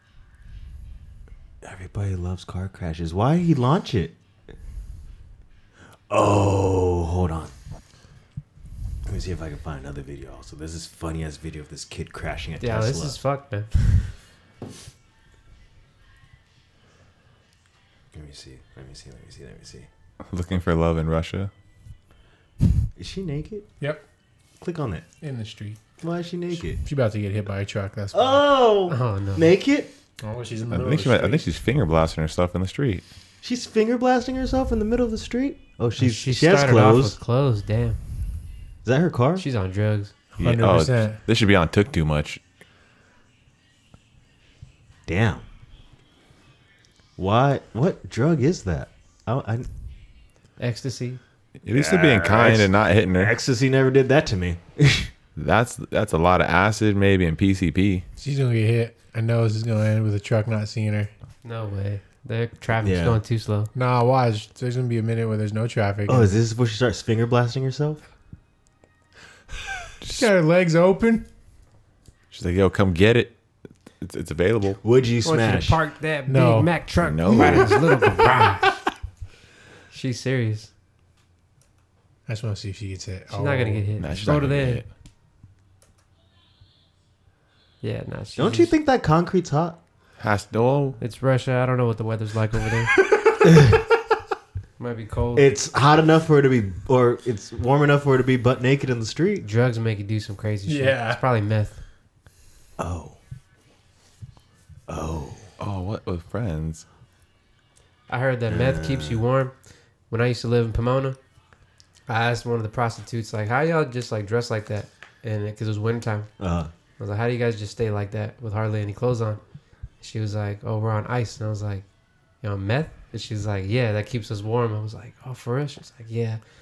Everybody loves car crashes. Why did he launch it? Oh, hold on. Let me see if I can find another video. Also, there's this funny ass video of this kid crashing a Yeah, Tesla. this is fucked, man. let me see. Let me see. Let me see. Let me see. Looking for love in Russia. Is she naked? Yep, Click on it. in the street. Why is she naked? She's about to get hit by a truck. That's why. Oh, Oh, no. naked. oh, she's in the I middle think of she the might, I street. think she's finger blasting herself in the street. She's finger blasting herself in the middle of the street. Oh, she's she, she, has started off clothes. with clothes. Damn, Is that her car? she's on drugs. Yeah, oh, 100%. this should be on Took Too Much. Damn. Why? What drug is that? I, I, Ecstasy. At least they're being kind and not hitting her. ecstasy never did that to me. That's that's a lot of acid, maybe, and PCP. She's gonna get hit. I know this is gonna end with a truck not seeing her. No way. Their traffic's Yeah. going too slow. Nah, watch. There's gonna be a minute where there's no traffic. Oh, is this where she starts finger blasting herself? She's got her legs open. She's like, "Yo, come get it. It's, it's available." Would you I want you smash? to park that No. Big Mac truck No. right in this little garage. She's serious. I just want to see if she gets hit. She's not gonna get hit. Nah, she's Go not to gonna get there. hit. Yeah, nah. she's Don't you just- think that concrete's hot? Has no. It's Russia. I don't know what the weather's like over there. Might be Oh. cold. It's hot enough for her to be, or it's warm enough for her to be butt naked in the street. Drugs make you do some crazy shit. Yeah. It's probably meth. Oh, oh, Oh, what with friends? I heard that meth keeps you warm. When I used to live in Pomona, I asked one of the prostitutes, like, how y'all just like dress like that? And because it was wintertime. uh, I was like, how do you guys just stay like that with hardly any clothes on? She was like, oh, we're on ice. And I was like, you know, meth? And she was like, yeah, that keeps us warm. I was like, oh, for real? She was like, yeah.